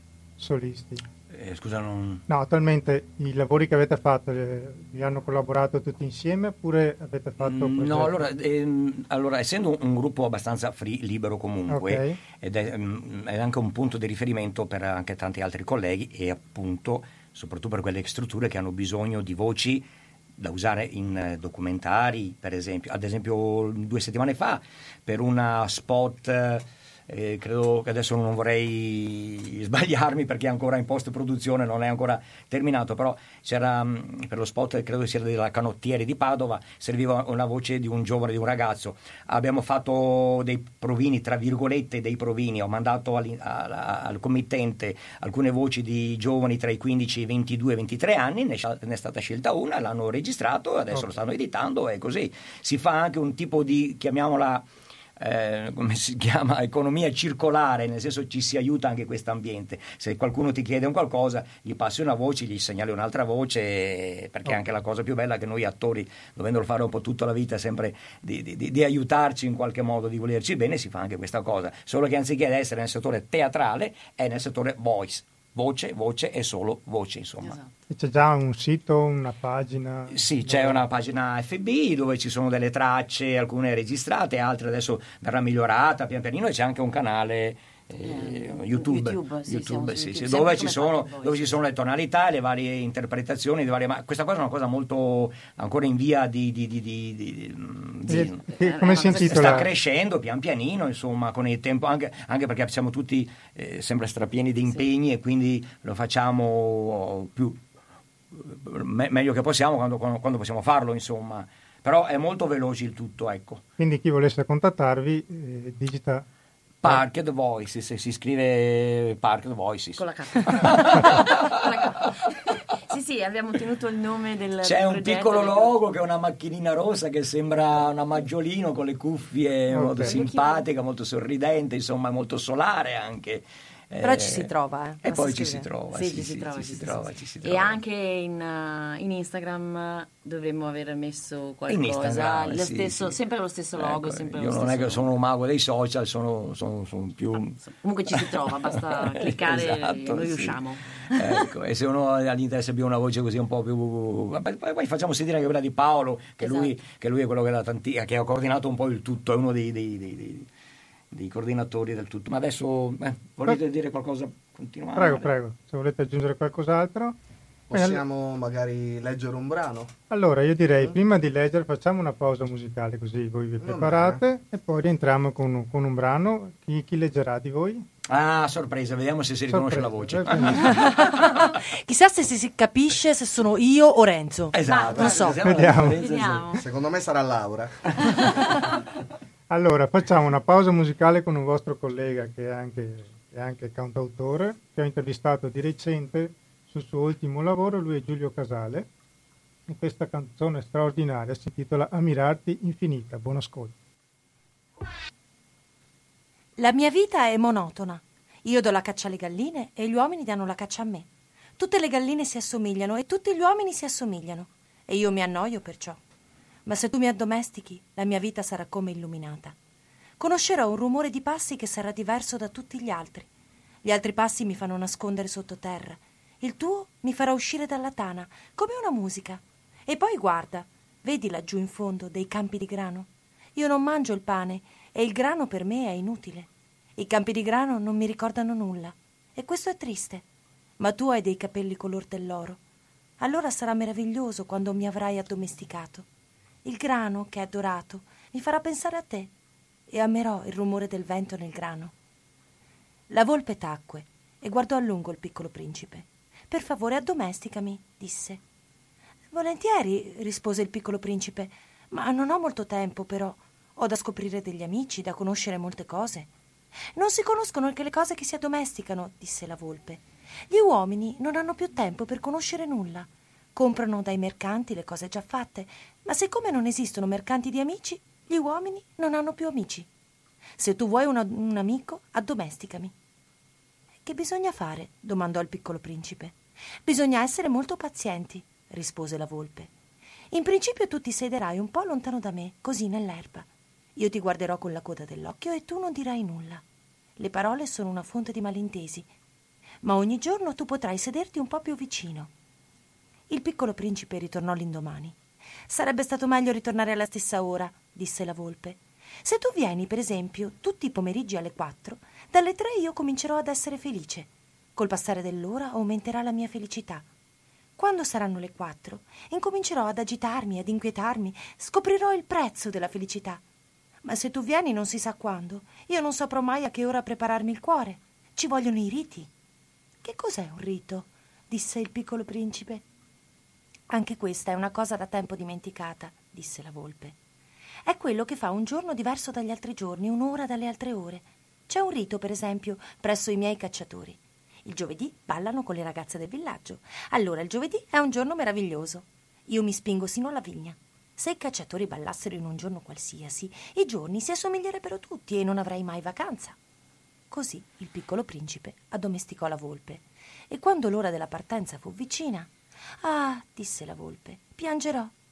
solisti? Eh, scusa, non... No, attualmente i lavori che avete fatto eh, vi hanno collaborato tutti insieme oppure avete fatto Mm? No, allora, ehm, allora, essendo un gruppo abbastanza free, libero comunque, Ok. ed è, mm, è anche un punto di riferimento per anche tanti altri colleghi e appunto, soprattutto per quelle strutture che hanno bisogno di voci da usare in eh, documentari, per esempio. Ad esempio, due settimane fa, per una spot... eh, credo che adesso non vorrei sbagliarmi perché è ancora in post produzione, non è ancora terminato, però c'era mh, per lo spot, credo che sia della canottiere di Padova, serviva una voce di un giovane, di un ragazzo. Abbiamo fatto dei provini, tra virgolette, dei provini, ho mandato all'in- a- a- al committente alcune voci di giovani tra i 15 e i 22 e 23 anni, ne, ne è stata scelta una, l'hanno registrato, adesso Ok. lo stanno editando e così. Si fa anche un tipo di, chiamiamola eh, come si chiama, economia circolare, nel senso ci si aiuta anche questo ambiente. Se qualcuno ti chiede un qualcosa, gli passi una voce, gli segnali un'altra voce, perché Oh. anche la cosa più bella è che noi attori, dovendolo fare un po' tutta la vita, sempre di, di- di- di aiutarci in qualche modo, di volerci bene, si fa anche questa cosa. Solo che anziché essere nel settore teatrale, è nel settore voice. Voce, voce e solo voce, insomma. Esatto. E C'è già un sito, una pagina? Sì, c'è una pagina FB dove ci sono delle tracce, alcune registrate, altre adesso verrà migliorata pian pianino e c'è anche un canale eh, Eh, YouTube, YouTube, sì, su sì, YouTube, sì, dove, ci sono, dove ci sono le tonalità, le varie interpretazioni, le varie- ma questa cosa è una cosa molto ancora in via di... di- di- di- di- di- E- che- Eh, come eh, si intitola? sta crescendo pian pianino, insomma, con il tempo, anche, anche perché siamo tutti eh, sempre strapieni di impegni e quindi lo facciamo più me- meglio che possiamo quando, quando- quando possiamo farlo, insomma. Però è molto veloce il tutto, ecco. Quindi chi volesse contattarvi eh, digita Parked Voices, si scrive Parked Voices. Con la K. Sì, sì, abbiamo ottenuto il nome del C'è del un progetto, piccolo logo che è una macchinina rossa che sembra una maggiolino con le cuffie Ok. molto simpatica, molto sorridente, insomma, molto solare anche. Però ci si trova, eh. E poi ci si trova, Sì, sì, ci si trova, ci si trova, E anche in, uh, in Instagram dovremmo aver messo qualcosa, lo sì, stesso- sempre lo stesso logo, Ecco, sempre io lo non è che sono un mago dei social, sono, sono- sono più... Comunque ci si trova, basta cliccare e Esatto, noi sì. usciamo. Ecco, e se uno agli interessa più una voce così un po' più poi, facciamo sentire anche quella di Paolo che, lui, Esatto. che lui è quello che, tanti- che ha coordinato un po' il tutto è uno dei, dei- dei- dei- dei coordinatori del tutto ma adesso eh, volete dire qualcosa continuare? Prego, prego, se volete aggiungere qualcos'altro. Possiamo magari leggere un brano? Allora, io direi, prima di leggere, facciamo una pausa musicale così voi vi preparate e poi rientriamo con, un- con un brano. Chi, chi leggerà di voi? ah sorpresa vediamo se si riconosce la voce. Chissà se si capisce se sono io o Renzo. esatto Non so. vediamo. Vediamo. Secondo me sarà Laura. Allora, facciamo una pausa musicale con un vostro collega che è anche, che è anche cantautore, che ho intervistato di recente sul suo ultimo lavoro, lui è Giulio Casale, e questa canzone straordinaria si intitola Ammirarti infinita. Buon ascolto. La mia vita è monotona. Io do la caccia alle galline e gli uomini danno la caccia a me. Tutte le galline si assomigliano e tutti gli uomini si assomigliano. E io mi annoio perciò. Ma se tu mi addomestichi, la mia vita sarà come illuminata. Conoscerò un rumore di passi che sarà diverso da tutti gli altri. Gli altri passi mi fanno nascondere sottoterra. Il tuo mi farà uscire dalla tana, come una musica. E poi guarda, vedi laggiù in fondo dei campi di grano? Io non mangio il pane e il grano per me è inutile. I campi di grano non mi ricordano nulla. E questo è triste. Ma tu hai dei capelli color dell'oro. Allora sarà meraviglioso quando mi avrai addomesticato. Il grano, che è dorato, mi farà pensare a te e amerò il rumore del vento nel grano. La volpe tacque e guardò a lungo il piccolo principe. Per favore, addomesticami, disse. Volentieri, rispose il piccolo principe, ma non ho molto tempo, però. Ho da scoprire degli amici, da conoscere molte cose. Non si conoscono che le cose che si addomesticano, disse la volpe. Gli uomini non hanno più tempo per conoscere nulla. Comprano dai mercanti le cose già fatte, ma siccome non esistono mercanti di amici, gli uomini non hanno più amici. Se tu vuoi una- un amico, addomesticami. Che bisogna fare? domandò il piccolo principe. Bisogna essere molto pazienti, rispose la volpe. In principio tu ti sederai un po' lontano da me, così nell'erba. Io ti guarderò con la coda dell'occhio e tu non dirai nulla. Le parole sono una fonte di malintesi, ma ogni giorno tu potrai sederti un po' più vicino. Il piccolo principe ritornò l'indomani. Sarebbe stato meglio ritornare alla stessa ora, disse la volpe. Se tu vieni, per esempio, tutti i pomeriggi alle quattro, dalle tre io comincerò ad essere felice. Col passare dell'ora aumenterà la mia felicità. Quando saranno le quattro, incomincerò ad agitarmi, ad inquietarmi, scoprirò il prezzo della felicità. Ma se tu vieni non si sa quando, io non saprò mai a che ora prepararmi il cuore. Ci vogliono i riti. Che cos'è un rito? disse il piccolo principe. Anche questa è una cosa da tempo dimenticata, disse la volpe. È quello che fa un giorno diverso dagli altri giorni, un'ora dalle altre ore. C'è un rito, per esempio, presso i miei cacciatori. Il giovedì ballano con le ragazze del villaggio. Allora il giovedì è un giorno meraviglioso. Io mi spingo sino alla vigna. Se i cacciatori ballassero in un giorno qualsiasi, i giorni si assomiglierebbero tutti e non avrei mai vacanza. Così il piccolo principe addomesticò la volpe. E quando l'ora della partenza fu vicina, Ah, disse la volpe, piangerò.